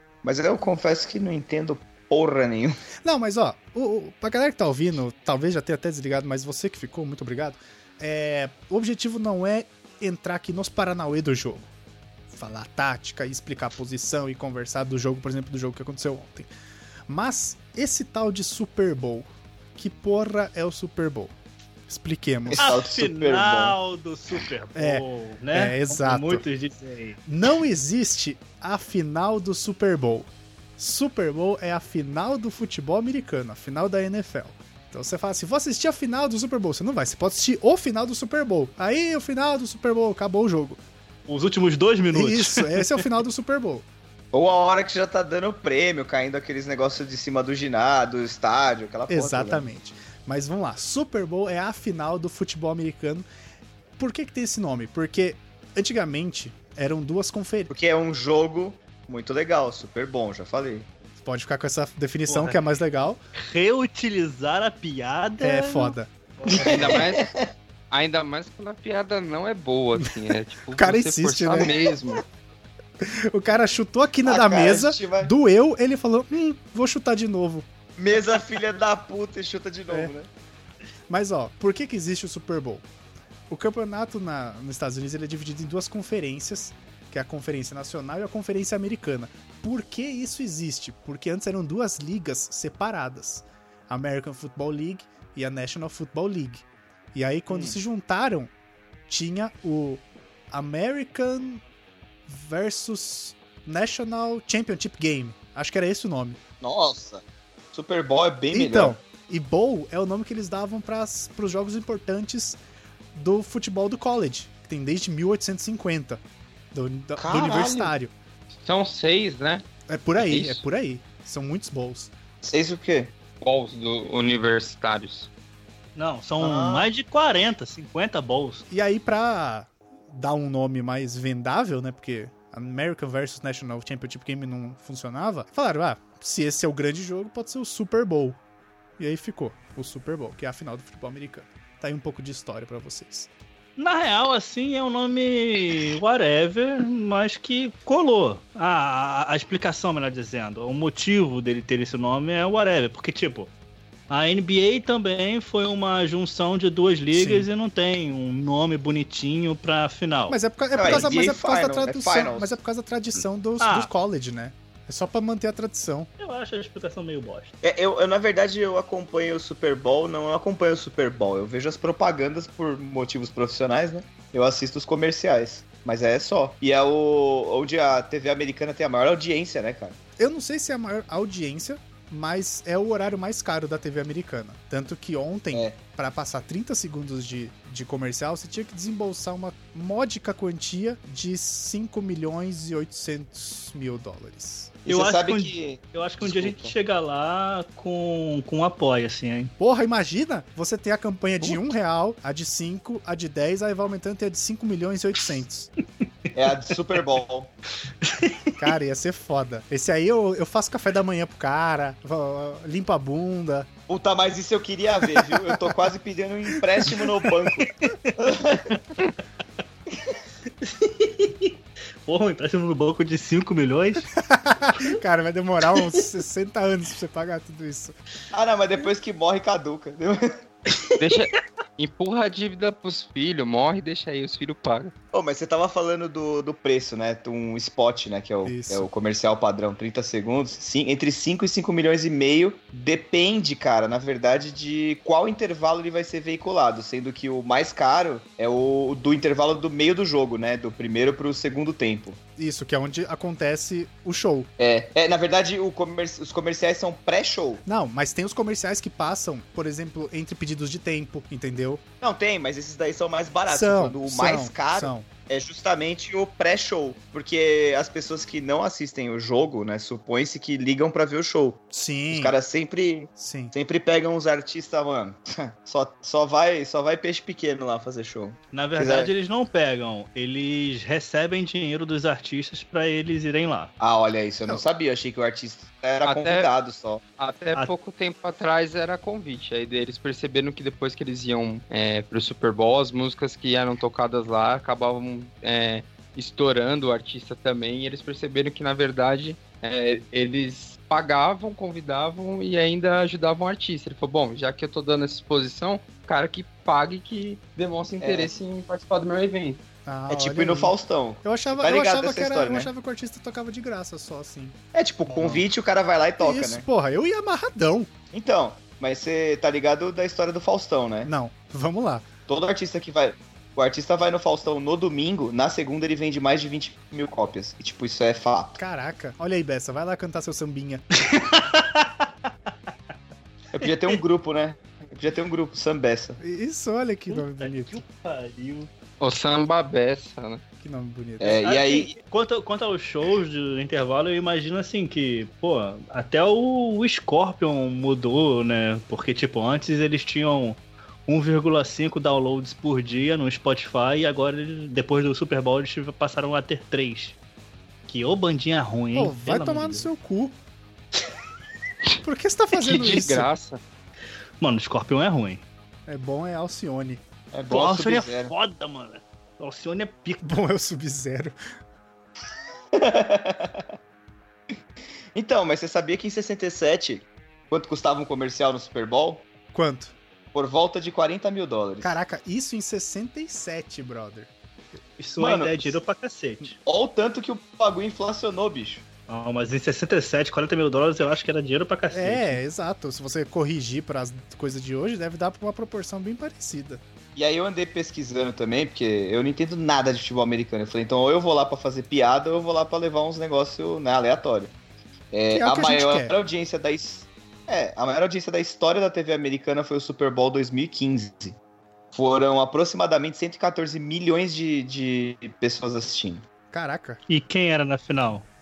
Mas eu confesso que não entendo porra nenhuma. Não, mas ó, o, o, pra galera que tá ouvindo, talvez já tenha até desligado, mas você que ficou, muito obrigado. É, o objetivo não é entrar aqui nos Paranauê do jogo. Falar tática e explicar a posição e conversar do jogo, por exemplo, do jogo que aconteceu ontem. Mas esse tal de Super Bowl, que porra é o Super Bowl? Expliquemos. Esse tal de Super Bowl. final do Super Bowl, É, né? é, exato. Como muitos dizem aí. Não existe a final do Super Bowl. Super Bowl é a final do futebol americano, a final da NFL. Então você fala assim, vou assistir a final do Super Bowl. Você não vai, você pode assistir o final do Super Bowl. Aí o final do Super Bowl, acabou o jogo. Os últimos dois minutos. Isso, esse é o final do Super Bowl. Ou a hora que já tá dando prêmio, caindo aqueles negócios de cima do ginásio, do estádio, aquela porra. Exatamente. Mas vamos lá, Super Bowl é a final do futebol americano. Por que, que tem esse nome? Porque antigamente eram duas conferências. Porque é um jogo muito legal, super bom, já falei. Pode ficar com essa definição Porra. que é a mais legal. Reutilizar a piada. É foda. Ainda mais, ainda mais quando a piada não é boa, assim. É, tipo, O cara você insiste, forçar né? mesmo. O cara chutou a quina da Ah, cara, mesa. a gente vai- Doeu, ele falou, hum, vou chutar de novo. Mesa filha da puta e chuta de novo, É. né? Mas ó, por que, que existe o Super Bowl? O campeonato na, nos Estados Unidos ele é dividido em duas conferências, que é a Conferência Nacional e a Conferência Americana. Por que isso existe? Porque antes eram duas ligas separadas, a American Football League e a National Football League. E aí quando Hum. se juntaram, tinha o American versus National Championship Game. Acho que era esse o nome. Nossa, Super Bowl é bem Então, melhor. e bowl é o nome que eles davam para os jogos importantes do futebol do college, que tem desde 1850, do, da- do Caralho! universitário. São seis, né? É por aí, é, Isso. por aí. São muitos bowls. Vocês o quê? Balls do universitários. Não, são Ah. mais de 40, 50 bowls. E aí, pra dar um nome mais vendável, né, porque American versus National Championship Game não funcionava, falaram, ah, se esse é o grande jogo, pode ser o Super Bowl. E aí ficou, o Super Bowl, que é a final do futebol americano. Tá aí um pouco de história pra vocês. Na real, assim, é um nome whatever, mas que colou. A, a- a explicação, melhor dizendo, o motivo dele ter esse nome é whatever, porque, tipo, a NBA também foi uma junção de duas ligas e não tem um nome bonitinho pra final. Mas é por, ca- é por Não, causa, mas NBA é por causa da final, é tradução. finals. mas é por causa da tradição dos, Ah. dos college, né? É só pra manter a tradição. Eu acho a explicação meio bosta. É, Eu, eu, na verdade, eu acompanho o Super Bowl, não eu acompanho o Super Bowl. Eu vejo as propagandas por motivos profissionais, né? Eu assisto os comerciais. Mas é só. E é o, onde a TV americana tem a maior audiência, né, cara? Eu não sei se é a maior audiência, mas é o horário mais caro da TV americana. Tanto que ontem, É. pra passar 30 segundos de, de comercial, você tinha que desembolsar uma módica quantia de 5 milhões e 800 mil dólares. E Eu você acho sabe que- que... Eu acho que um dia a gente Desculpa. chega lá com, com um apoio, assim, hein? Porra, imagina você ter a campanha de um real, a de 5, a de 10, aí vai aumentando até a de 5 milhões e 800. É a de Super Bowl. Cara, ia ser foda. Esse aí eu, eu faço café da manhã pro cara, vou- limpo a bunda. Puta, mas isso eu queria ver, viu? Eu tô quase pedindo um empréstimo no banco. Porra, um empréstimo no banco de 5 milhões? Cara, vai demorar uns 60 anos pra você pagar tudo isso. Ah, não, mas depois que morre, caduca. Deixa... Empurra a dívida pros filhos, morre e deixa aí, os filhos pagam. Ô, mas você tava falando do, do preço, né? Um spot, né? Que é o, Isso. é o comercial padrão, 30 segundos. Sim, entre 5 e 5 milhões e meio. Depende, cara, na verdade, de qual intervalo ele vai ser veiculado. Sendo que o mais caro é o do intervalo do meio do jogo, né? Do primeiro pro segundo tempo. Isso, que é onde acontece o show. É, é na verdade, o comer- os comerciais são pré-show. Não, mas tem os comerciais que passam, por exemplo, entre pedidos de tempo, entendeu? Não, tem, mas esses daí são mais baratos. Quando o são, mais caro são. é justamente o pré-show. Porque as pessoas que não assistem o jogo, né? Supõe-se que ligam pra ver o show. Os Sim, caras sempre, sim. sempre pegam os artistas, mano. Só, só, vai, só vai peixe pequeno lá fazer show. Na verdade, Pois é. eles não pegam. Eles recebem dinheiro dos artistas pra eles irem lá. Ah, olha isso, eu não, Não. sabia. Achei que o artista era Até- convidado só. Até Ah. pouco tempo atrás era convite. Aí eles perceberam que depois que eles iam é, pro Super Bowl, as músicas que eram tocadas lá acabavam é, estourando o artista também. E eles perceberam que, na verdade, é, eles pagavam, convidavam e ainda ajudavam o artista. Ele falou, bom, já que eu tô dando essa exposição, cara que pague que demonstre interesse em participar do meu evento. Ah, é tipo olha ir no aí. Faustão. Eu achava, Tá eu ligado achava dessa que era, história, eu né? achava que o artista tocava de graça só, assim. É tipo convite, o cara vai lá e toca, isso, né? porra, eu ia amarradão. Então, mas você tá ligado da história do Faustão, né? Não, vamos lá. Todo artista que vai. O artista vai no Faustão no domingo, na segunda ele vende mais de 20 mil cópias. E, tipo, isso é fato. Caraca, olha aí, Bessa, vai lá cantar seu sambinha. Eu podia ter um grupo, né? Eu podia ter um grupo, Sambeça. Isso, olha que nome Puta bonito. que pariu. O samba beça, né? Que nome bonito. É, e aí. Assim, Quanto, quanto aos shows do intervalo, eu imagino assim que, pô, até o, o Scorpion mudou, né? Porque, tipo, antes eles tinham 1,5 downloads por dia no Spotify e agora, eles- depois do Super Bowl, eles passaram a ter 3. Que ô bandinha ruim, hein? Pô, vai Pelo tomar amor no de Deus. seu cu. Por que você tá Que fazendo isso? desgraça. Mano, o Scorpion é ruim. É bom é Alcione. É bom Pô, Alcione é Sub-Zero. foda, mano. Alcione é pica. Bom é o Sub-Zero. Então, mas você sabia que em 67, quanto custava um comercial no Super Bowl? Quanto? Por volta de 40 mil dólares. Caraca, isso em 67, brother. Isso Mano, ainda é dinheiro pra cacete. Olha o tanto que o bagulho inflacionou, bicho. Ah, mas em 67, 40 mil dólares eu acho que era dinheiro pra cacete. É, exato. Se você corrigir para as coisas de hoje, deve dar pra uma proporção bem parecida. E aí eu andei pesquisando também, porque eu não entendo nada de futebol americano. Eu falei, então ou eu vou lá pra fazer piada ou eu vou lá pra levar uns negócios né, aleatório. É, Que é o a que a gente maior quer. audiência da his- é, a maior audiência da história da TV americana foi o Super Bowl 2015. Foram aproximadamente 114 milhões de- de pessoas assistindo. Caraca. E quem era na final?